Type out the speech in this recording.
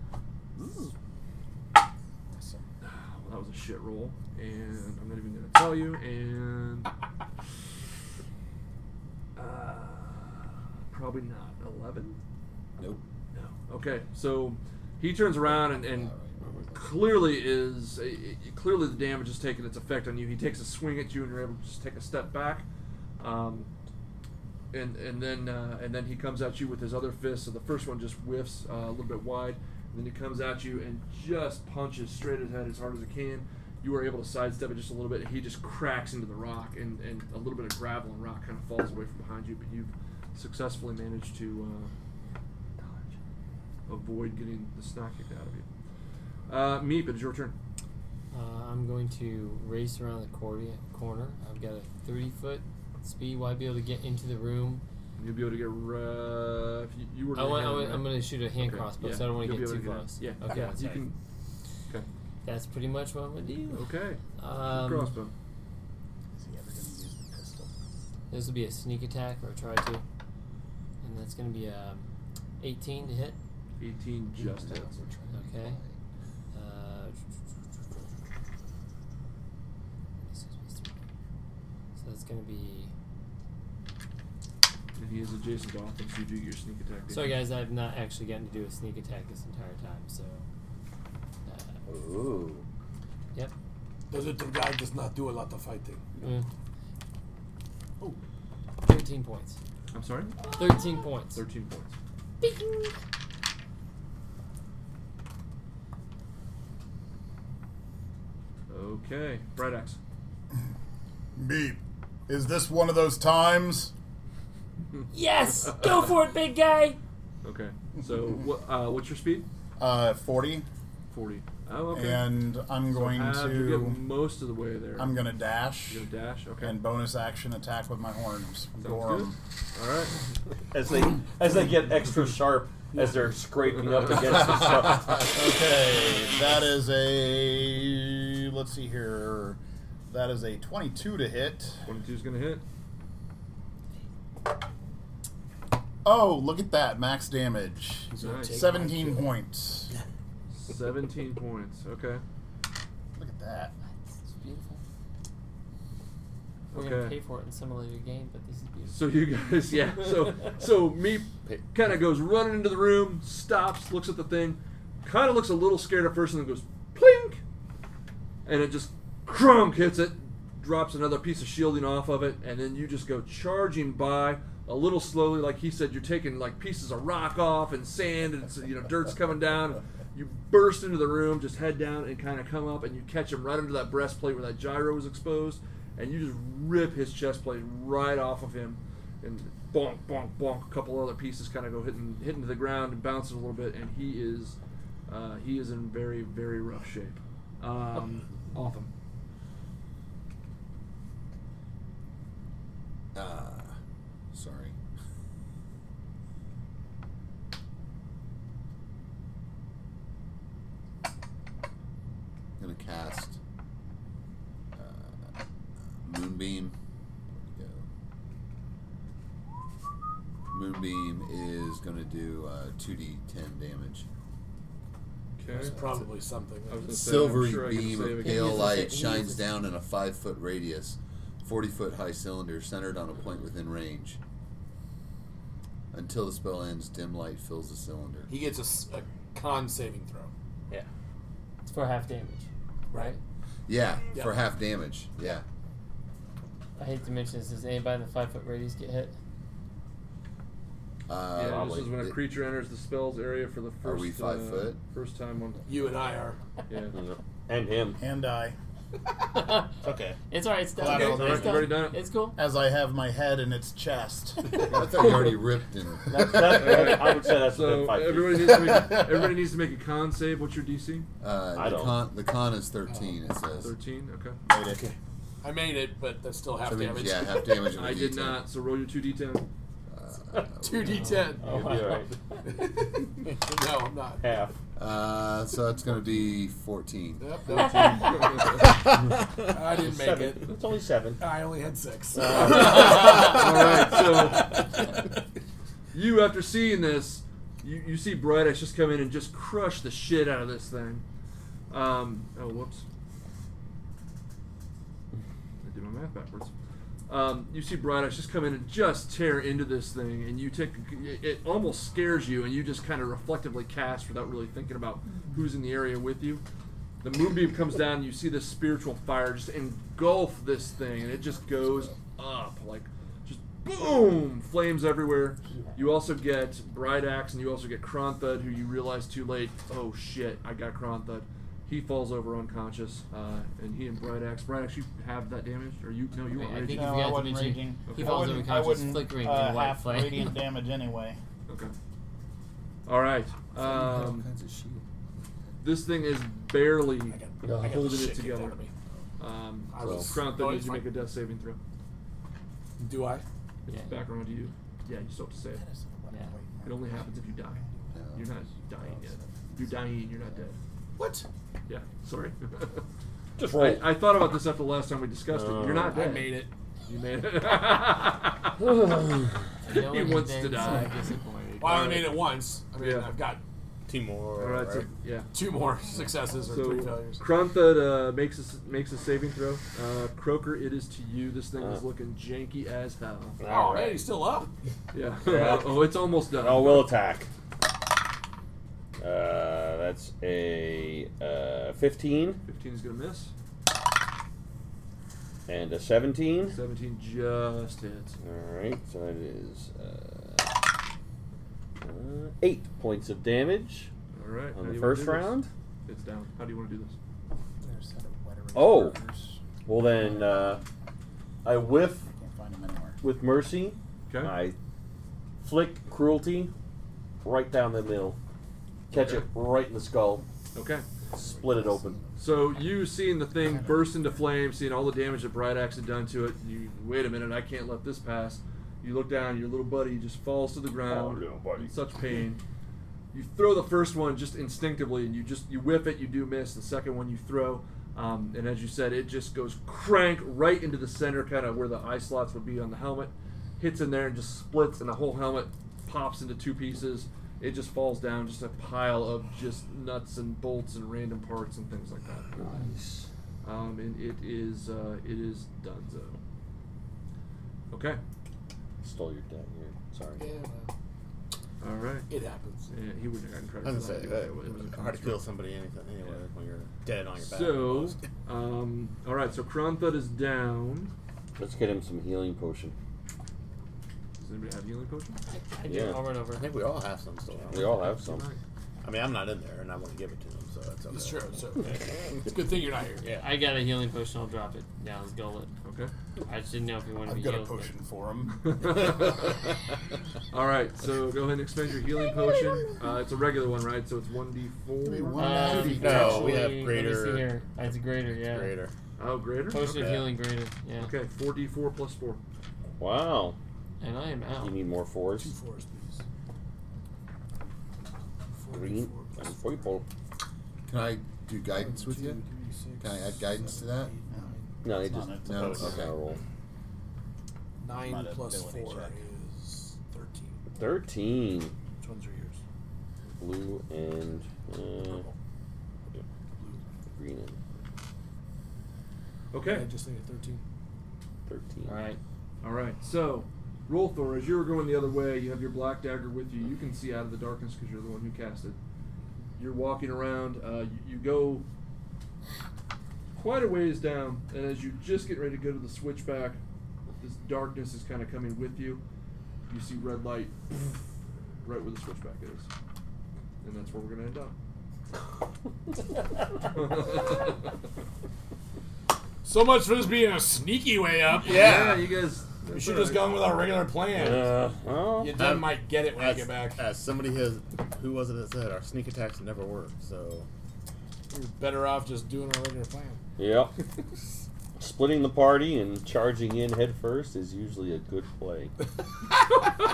Awesome. Ah, Well, that was a shit roll. And I'm not even going to tell you. And. Uh, probably not. 11? Nope. No. Okay, so he turns around and, and clearly is it- it- clearly the damage is taking its effect on you. He takes a swing at you, and you're able to just take a step back, um, and and then uh, and then he comes at you with his other fist. So the first one just whiffs uh, a little bit wide, and then he comes at you and just punches straight at his head as hard as he can. You are able to sidestep it just a little bit, and he just cracks into the rock, and, and a little bit of gravel and rock kind of falls away from behind you. But you've successfully managed to uh, avoid getting the snot kicked out of you. Uh, Meep, it's your turn. Uh, I'm going to race around the cordi- corner. I've got a 30 foot speed. Will I be able to get into the room? You'll be able to get. Uh, if you, you were. I want, I hand, want, right? I'm going to shoot a hand Okay, crossbow, yeah. so I don't want You'll to be get able too to get it. close. Yeah, Okay. yeah, that's you all right. can- okay. That's pretty much what I'm going to do. Okay. Um, crossbow. Is he ever going to use the pistol? this will be a sneak attack, or try to. And that's going to be a 18 to hit. mm, 18 just hits. Okay. Uh, so that's going to be. And he is adjacent to offense. You do your sneak attack. Sorry, guys, I've not actually gotten to do a sneak attack this entire time, so. Uh, Ooh. yep. The little guy does not do a lot of fighting. Mm. 13 points. I'm sorry? 13 points. 13 points. Okay. Bright Axe. Beep. Is this one of those times? Yes! Go for it, big guy! Okay. So, what, uh, what's your speed? Uh, 40. 40. Oh, okay. And I'm going Uh, You get to. most of the way there. I'm going to dash. You're gonna dash? Okay. And bonus action attack with my horns. Sounds Gorm. good. All right. As they as they get extra sharp as they're scraping up against the stuff. Okay, that is a. Let's see here. That is a 22 to hit. 22 is going to hit. Oh, look at that. Max damage. Nice. 17 points. 17 points. Okay. Look at that. It's beautiful. We're going to Okay. pay for it in some later game, but this is beautiful. So you guys, yeah. So so me kind of goes running into the room, stops, looks at the thing, kind of looks a little scared at first, and then goes plink, and it just crunk hits it, drops another piece of shielding off of it, and then you just go charging by a little slowly, like he said. You're taking like pieces of rock off and sand, and it's, you know dirt's coming down. You burst into the room, just head down and kind of come up, and you catch him right under that breastplate where that gyro was exposed, and you just rip his chest plate right off of him, and bonk, bonk, bonk. A couple other pieces kind of go hitting hitting to the ground and bouncing a little bit, and he is uh, he is in very very rough shape. Um, awesome. Ah, sorry. gonna cast uh, Moonbeam. Where'd it go? Moonbeam is gonna do uh, 2d10 damage. It's Okay. probably something. I was gonna say, I'm Silvery sure I can beam save of again. pale He's a- light he's a- shines down in a five foot radius, 40 foot high cylinder centered on a point within range. Until the spell ends, dim light fills the cylinder. He gets a s- a, con saving throw. Yeah. It's for half damage, right? Yeah, Yeah. for half damage. Yeah. I hate to mention this. Does anybody in the five foot radius get hit? Uh, Yeah, probably. this is when a It- creature enters the spells area for the first Are we five uh, foot? first time on. You and I are. Yeah. And him. And I, Okay. It's alright, it's done. Collateral It's damage. done. Already done it. It's cool. as I have my head in its chest. I thought you already ripped in. That- I would say that's So within five feet. everybody needs to make a, everybody needs to make a con save. What's your DC? Uh, I the, don't. con, the con is 13, it says. Thirteen. Okay. Okay. I made it, but that's still half So it means, damage. yeah, half damage. of a I did D10. not. So roll your two d10. Uh, Two D ten. You'll be Oh, all right. No, I'm not. Half. Uh, so that's going to be 14. Yep, that- I didn't make it. Seven. It's only seven. I only had six. All right, so you, after seeing this, you, you see Bright Axe just come in and just crush the shit out of this thing. Um, oh, whoops. I did my math backwards. Um, you see Bright Axe just come in and just tear into this thing, and you take it, it almost scares you, and you just kind of reflectively cast without really thinking about who's in the area with you. The moonbeam comes down, and you see this spiritual fire just engulf this thing, and it just goes up like just boom, flames everywhere. You also get Bright Axe, and you also get Kronthud, who you realize too late. Oh shit, I got Kronthud. He falls over unconscious, uh, and he and Bright Axe. Bright Axe, you have that damage, or you? No, you I aren't think if you raging. No, I wasn't guys mentioned, raging. he I falls over wouldn't- I conscious, wouldn't, flickering, uh, and white half radiant flame. damage anyway. Okay. All right. All Um, kinds of shit. this thing is barely I got the holding shit it kicked out together. of me. Um, I so was- Kronthud oh, it's needs to fine. make a death saving throw. Do I? It's Yeah. back around to you. Yeah, you still have to say it. It only happens if you die. You're not dying yet. You're dying. You're not dead. What? Yeah. Sorry. Just I, I thought about this after the last time we discussed it. You're not Uh, I dead. made it. You made it. No he one wants then, to so die. I'm disappointed. Well, I only made it once. I mean, Yeah. I've got Two more. All right. So, yeah. two more successes or So three failures. Kronthud uh, makes a, s- makes a saving throw. Uh, Croaker, it is to you. This thing is Uh. looking janky as hell. Oh man, he's still up. Yeah. Yeah. oh, it's almost done. Oh, we'll attack. Uh, that's a uh, 15 15 is gonna miss. and a 17. 17 just hits. Alright, so that is uh, uh, 8 points of damage All right. how do on you wanna the first do this? round. It's down. How do you want to do this? Oh. Well, then uh, I whiff Can't find him anywhere. with Mercy. Okay. I flick Cruelty right down the middle. Catch it Okay. right in the skull. Okay. Split it open. So you seeing the thing burst into flame, seeing all the damage that Bright Axe had done to it, you wait a minute, I can't let this pass. You look down, your little buddy just falls to the ground little buddy. in such pain. You throw the first one just instinctively, and you just you whiff it, you do miss. The second one you throw, um, and as you said, it just goes crank right into the center, kind of where the eye slots would be on the helmet. Hits in there and just splits, and the whole helmet pops into two pieces. It just falls down, just a pile of just nuts and bolts and random parts and things like that. Nice. Um, and it is uh, it is Dunzo. Okay. Stole your deck here. Sorry. Yeah, well, All right. it happens. Yeah, he wouldn't have gotten credit. I was for gonna say that. that It was- it was hard a to construct. kill somebody anything anyway when you're dead on your back. So, um, all right. So Kronthud is down. Let's get him some healing potion. Does anybody have healing potion? I do Yeah. it over and over. I think we all have some still. We all have some. I mean, I'm not in there, and I want to give it to them, so that's okay. It's true. So it's a good thing you're not here. Yeah. I got a healing potion. I'll drop it. Now let's go. Let. Okay. I just didn't know if you wanted I've to got be a healed. potion for him. all right. So go ahead and expend your healing potion. Uh, it's a regular one, right? So it's one d four. but- Um, One it's No, actually- we have let me greater- see here. That's greater. Yeah. Greater. Oh, greater. Potion of Okay. healing greater. Yeah. Okay, four d four plus four. Wow. And I am out. You need more Two fours. fours, please. Four, Green four, plus and purple. Can I do guidance with you? Can I add guidance to that? No, they It's just not, it's a No. potion. Okay. I roll. Nine Not a plus ability four check. is thirteen. Thirteen. Which ones are yours? Blue and uh, green and I Okay. just needed thirteen. thirteen. All right. All right. So, Rolthor, as you were going the other way, you have your black dagger with you. You can see out of the darkness because you're the one who cast it. You're walking around. Uh, you, you go quite a ways down, and as you just get ready to go to the switchback, this darkness is kind of coming with you. You see red light right where the switchback is, and that's where we're gonna end up. So much for this being a sneaky way up. yeah, you guys. We should have just gone with our regular plan. Uh, well, You done Um, might get it when you As, get back. as somebody has, who was it that said our sneak attacks never work? So You're better off just doing our regular plan. yep. Splitting the party and charging in headfirst is usually a good play.